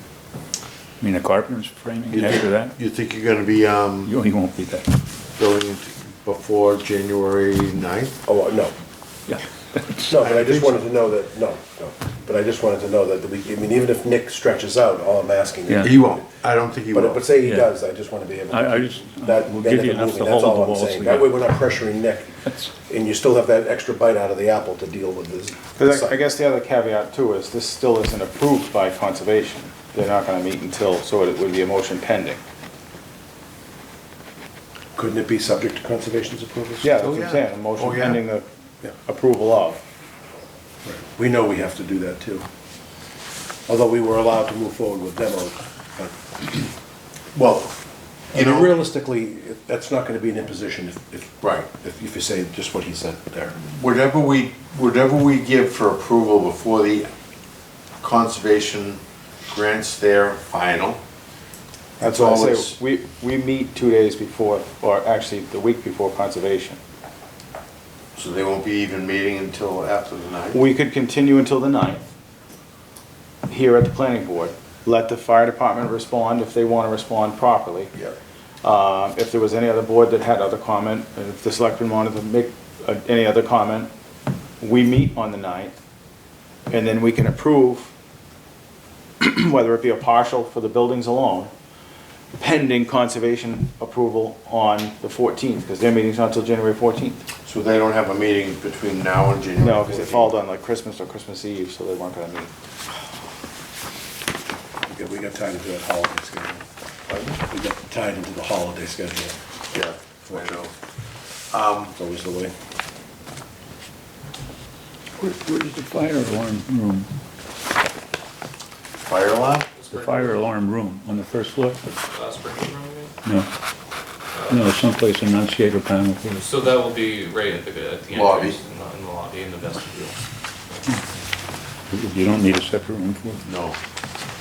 I mean, a carpenter's framing You after think- that, You think you're gonna be, um, you you won't be that, building before January ninth? Oh, no, yeah. no, but I think just so. wanted to know that, no, no, but I just wanted to know that we, I mean, even if Nick stretches out, all I'm asking. is- Yeah. He won't. I don't think he But, but will. say he Yeah. does, I just want to be able to. I- I just- that- we'll that give you at the enough moving, to that's hold all the I'm walls saying. together. That way we're not pressuring Nick, That's- and you still have that extra bite out of the apple to deal with this. Because I guess the other caveat too is this still isn't approved by conservation. They're not going to meet until, so it would be a motion pending. Couldn't it be subject to conservation's approval? Yeah, that's Oh, what yeah. I'm saying, a motion Oh, yeah. pending the Yeah. approval of. We know we have to do that too. Although we were allowed to move forward with demo, but, well, I You know- mean, realistically, that's not going to be an imposition if, if. Right. If if you say just what he said there. Whatever we, whatever we give for approval before the conservation grants their final, That's So all I it's- say, we, we meet two days before, or actually the week before conservation. so they won't be even meeting until after the ninth. We could continue until the ninth here at the planning board. Let the fire department respond if they want to respond properly. Yeah. Uh, If there was any other board that had other comment, and if the selectmen wanted to make uh, any other comment, we meet on the ninth, and then we can approve, whether it be a partial for the buildings alone, pending conservation approval on the 14th, because their meeting's not until January 14th. So they don't have a meeting between now and January? No, because it 14th? followed on like Christmas or Christmas Eve, so they weren't gonna meet. We got- We got tied into that holiday schedule. We got tied into the holiday schedule. Yeah, I know. It's always the way. Where- Where's the fire alarm room? Fire alarm? The fire alarm room on the first floor? Uh, Springer's Room, you No. No, someplace enunciator panel. mean? So that will be right at the, at the Lobby. entrance, in the- in the lobby, in the vestibule. You don't need a separate room for it. No.